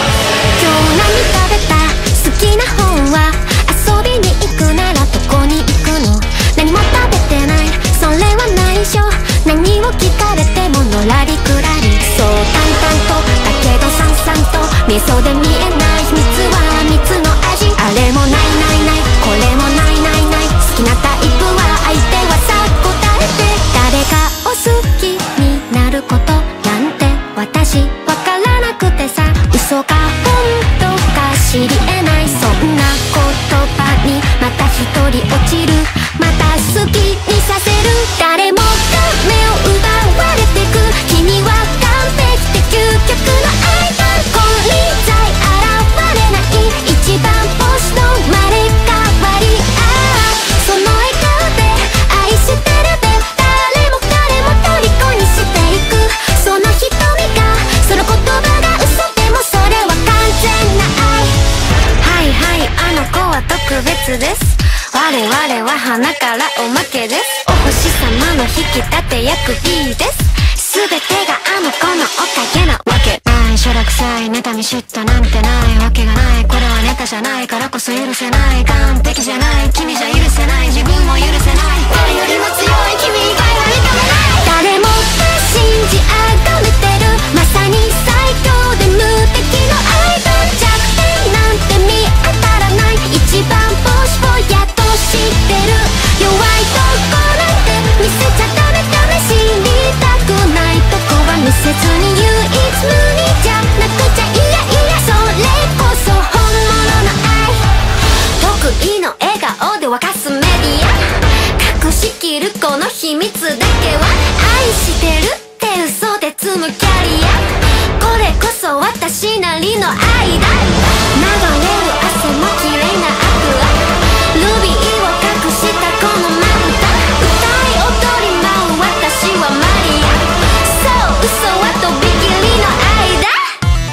べた好きな本は遊びに行くならどこに行くの何も食べてないそれは内緒何を聞かれてものらりくらりそう淡々とだけどさんさんと味噌で見えない蜜は蜜の味あれもないないないこれもないないない好きなタイプは相手はさ答えて誰がお好きになることなんて私わからなくてさ嘘か本当か知りえないそんな言葉にまた一人落ちるまた好きにさせる誰もが目を奪われてく君は完璧で究極のアイドルこれさえ現れない一番星の生まれ変わりああその笑顔で愛してるで誰も彼も虜にしていくその瞳がその言葉が嘘でもそれは完全な愛はいはいあの子は特別です我々は花からおまけですお星様の引き立て役 B です全てがあの子のおかげなわけないしょらくさい妬み嫉妬なんてないわけがないこれはネタじゃないからこそ許せない完璧じゃない君じゃ許せない自分も許せない誰よりも強い君以外は認めない誰もが信じ崇めてるまさに最強で無敵のアイドル弱点なんて見当たらない一番帽子をやっと知ってる弱いとこなんて見せちゃダメダメ知りたくないとこは見せずに唯一無二じゃなくちゃいやいやそれこそ本物の愛得意の笑顔で沸かすメディア隠しきるこの秘密だけは愛してるって嘘で積むキャリアこれこそ私なりの愛だ流れる汗も綺麗なアクアルビーを隠したこのまぶた歌い踊り舞う私はマリアそう嘘はとびきりの愛だ